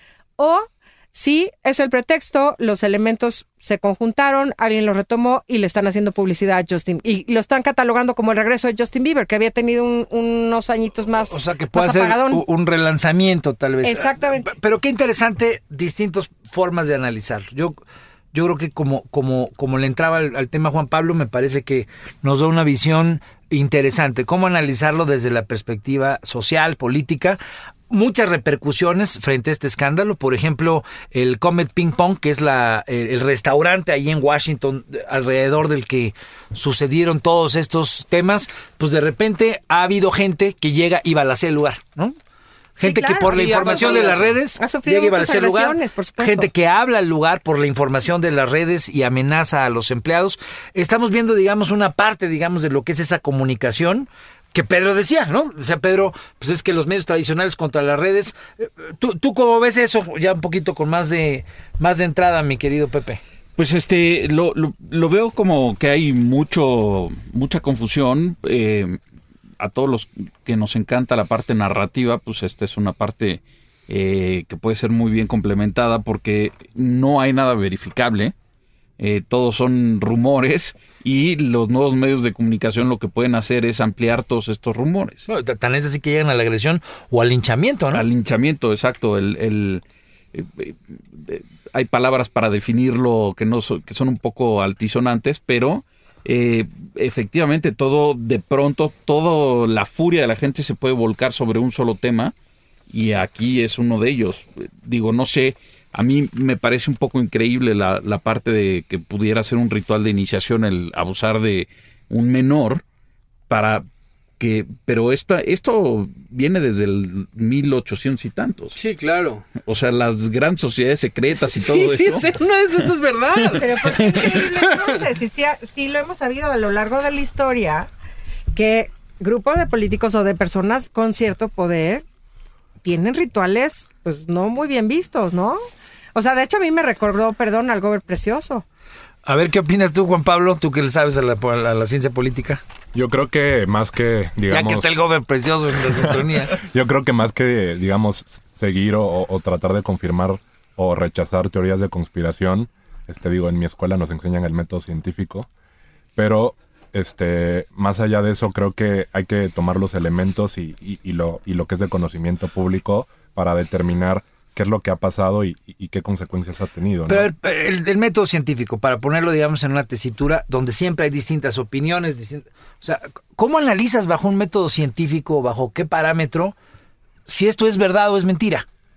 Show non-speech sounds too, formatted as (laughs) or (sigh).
o si es el pretexto, los elementos se conjuntaron, alguien los retomó y le están haciendo publicidad a Justin. Y lo están catalogando como el regreso de Justin Bieber, que había tenido un- unos añitos más. O sea, que puede ser un relanzamiento, tal vez. Exactamente. P- Pero qué interesante, distintas formas de analizar. Yo, yo creo que como, como, como le entraba al, al tema Juan Pablo, me parece que nos da una visión interesante. Cómo analizarlo desde la perspectiva social, política. Muchas repercusiones frente a este escándalo. Por ejemplo, el Comet Ping Pong, que es la, el, el restaurante ahí en Washington, alrededor del que sucedieron todos estos temas, pues de repente ha habido gente que llega y balacea el lugar, ¿no? Gente que claro, por la información de las redes llega y balacea el lugar. Gente que habla al lugar por la información de las redes y amenaza a los empleados. Estamos viendo, digamos, una parte, digamos, de lo que es esa comunicación que Pedro decía, ¿no? Decía Pedro, pues es que los medios tradicionales contra las redes. Eh, ¿Tú, tú cómo ves eso? Ya un poquito con más de, más de entrada, mi querido Pepe. Pues este, lo, lo, lo veo como que hay mucho, mucha confusión. eh, a todos los que nos encanta la parte narrativa, pues esta es una parte eh, que puede ser muy bien complementada porque no hay nada verificable. Eh, todos son rumores y los nuevos medios de comunicación lo que pueden hacer es ampliar todos estos rumores. No, tan es así que llegan a la agresión o al linchamiento, ¿no? Al linchamiento, exacto. El, el- eh, eh, hay palabras para definirlo que no so- que son un poco altisonantes, pero efectivamente todo de pronto, toda la furia de la gente se puede volcar sobre un solo tema y aquí es uno de ellos. Digo, no sé, a mí me parece un poco increíble la, la parte de que pudiera ser un ritual de iniciación el abusar de un menor para que, pero esta, esto viene desde el 1800 y tantos. Sí, claro. O sea, las grandes sociedades secretas y todo sí, eso. sí, no, esto es verdad. (laughs) Pero ¿por qué increíble entonces? Si sí, sí lo hemos sabido a lo largo de la historia, que grupos de políticos o de personas con cierto poder tienen rituales, pues no muy bien vistos, ¿no? O sea, de hecho a mí me recordó, perdón, algo ver precioso. A ver, ¿qué opinas tú, Juan Pablo? Tú que le sabes a la, a la ciencia política. Yo creo que más que, digamos... Ya que está el gober precioso en la sintonía. (laughs) Yo creo que más que, digamos, seguir o, o tratar de confirmar o rechazar teorías de conspiración, este digo, en mi escuela nos enseñan el método científico, pero este, más allá de eso, creo que hay que tomar los elementos y, y- y lo, y lo que es de conocimiento público para determinar qué es lo que ha pasado y, qué consecuencias ha tenido. ¿no? Pero el, el- método científico, para ponerlo, digamos, en una tesitura donde siempre hay distintas opiniones, distin- o sea, ¿cómo analizas bajo un método científico, bajo qué parámetro, si esto es verdad o es mentira?